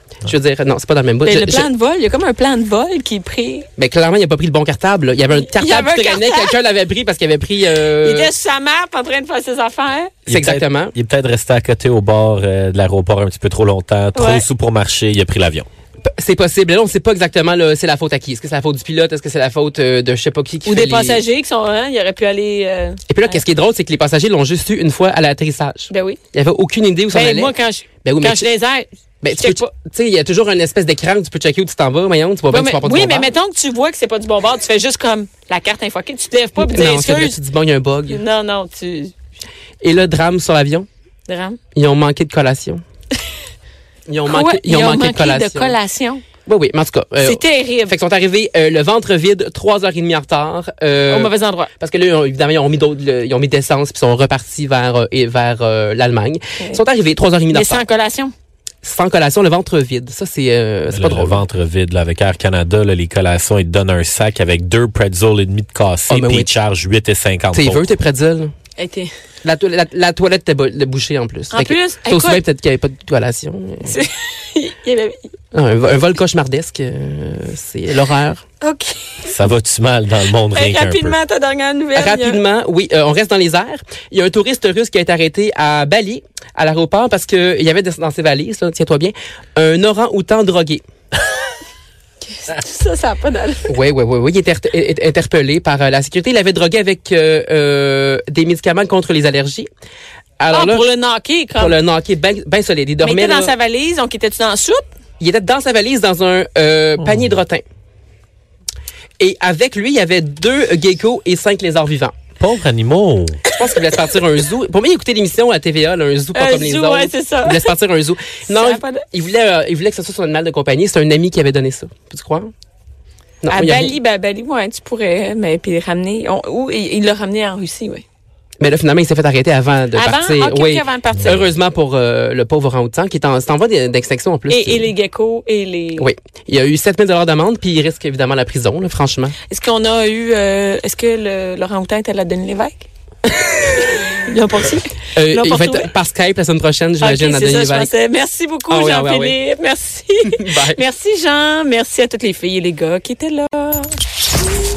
Je veux dire, non, c'est pas dans le même bout. Mais Je- le je- plan de vol, il y a comme un plan de vol qui est pris. ben, clairement, il a pas pris le bon cartable. là. Il y avait un cartable avait qui un traînait. cartable. Quelqu'un l'avait pris parce qu'il avait pris... euh, Il était sur sa map en train de faire ses affaires. Il c'est est peut-être- exactement. Il est peut-être resté à côté au bord euh, de l'aéroport un petit peu trop longtemps, trop Ouais. sous pour marcher, il a pris l'avion. C'est possible. Là, on ne sait pas exactement là, c'est la faute à qui. Est-ce que c'est la faute du pilote? Est-ce que c'est la faute euh, de je sais pas qui qui Ou fait des les- passagers qui sont. Hein, il aurait pu aller. euh, Et puis là, qu'est-ce qui est drôle, c'est que les passagers l'ont juste eu une fois à l'atterrissage. Ben oui. Il n'y avait aucune idée où ça Ben, allait. moi, quand je. Ben oui, mais quand tu- je les aide. je Ben, tu peux- check pas. tu sais, il y a toujours une espèce d'écran où tu peux checker où tu t'en vas, voyons, tu vas bien, Ouais, tu vas pas mais, du oui, bon mais bord. mettons que tu vois que c'est pas du bon bord, tu fais juste comme la carte infoquée, tu te lèves pas et tu dis Non, c'est vrai, excuse. tu dis bon, il y a un bug. Non, non, tu. Et là, drame sur l'avion. Drame. Ils ont manqué de collation. Ils ont manqué, ils ont manqué, de collation. collation. Oui, oui, mais en tout cas. euh, C'est terrible. fait qu'ils sont arrivés euh, le ventre vide, trois heures et demie en retard. euh, Au mauvais endroit. Parce que là, ils ont- évidemment, ils ont mis d'autres, le- ils ont mis d'essence puis ils sont repartis vers euh, et vers euh, l'Allemagne. Ils sont arrivés 3h30 Mais d'avance. Sans... sans collation. collation, le ventre vide. Ça, c'est euh, c'est Le- pas drôle. Le ventre vide, là, avec Air Canada, là, les collations, ils te donnent un sac avec deux pretzels et demi de cassé, Ah, mais puis oui. ils te chargent 8 et 50 T'es veux, t'es pretzels? Hey, t'es- La, to- la, la toilette était bo- le bouchée en plus. En Fait que plus, c'est aussi écoute- bien peut-être qu'il n'y avait pas de collation. Il y avait- Non, un, vo- un vol cauchemardesque, euh, c'est l'horreur. OK. Ça va-tu mal dans le Ben, monde rien Hey, qu'un peu? rapidement, ta dernière nouvelle. il y a- Rapidement, oui, euh, on reste dans les airs. Il y a un touriste russe qui a été arrêté à Bali, à l'aéroport, parce que il y avait dans ses valises, là, tiens-toi bien, un orang-outan drogué. Ça, ça n'a pas d'allure. Oui, oui, oui, oui. Il était inter- est- interpellé par euh, la sécurité. Il avait drogué avec euh, euh, des médicaments contre les allergies. Alors Ah, là, pour le knocker, pour comme. le knocker bien solide. Il Mais il dormait était dans là. sa valise, donc il était-tu dans la soupe? Il était dans sa valise dans un euh, Oh. panier de rotin. Et avec lui, il y avait deux geckos et cinq lézards vivants. Pauvres animaux. Je pense qu'ils laissent partir un zoo. Pour moi, écouter l'émission à TVA, là, un zoo pas Un comme les zoo, autres. ouais, c'est ça. Ils laissent partir un zoo. Non, a il- pas de- il, voulait, euh, il voulait que ce soit son animal de compagnie. C'est un ami qui avait donné ça. Peux-tu croire? Non, à il y a rien. Bali, ben, à Bali, ouais, tu pourrais, mais puis ramener, on- ou il il l'a ramené en Russie, oui. Mais là, finalement, il s'est fait arrêter avant de Avant, partir. ok, ok, oui. avant de partir. Heureusement pour euh, le pauvre orang-outan qui est en, c'est en voie d'extinction en plus. Et, et les geckos et les. Oui. Il y a eu 7000 dollars d'amende, puis il risque évidemment la prison, là, franchement. Est-ce qu'on a eu, euh, est-ce que le, Laurent Houtin était là Denis Lévesque? Ils l'ont poursuivi? Euh, Ils l'ont il va retrouvé? être par Skype la semaine prochaine, Ok, j'imagine, à c'est ça, Denis je Lévesque. pensais. Merci beaucoup, Ah oui, ah oui, ah Jean-Philippe. oui. Merci. Bye. Merci, Jean. Merci à toutes les filles et les gars qui étaient là.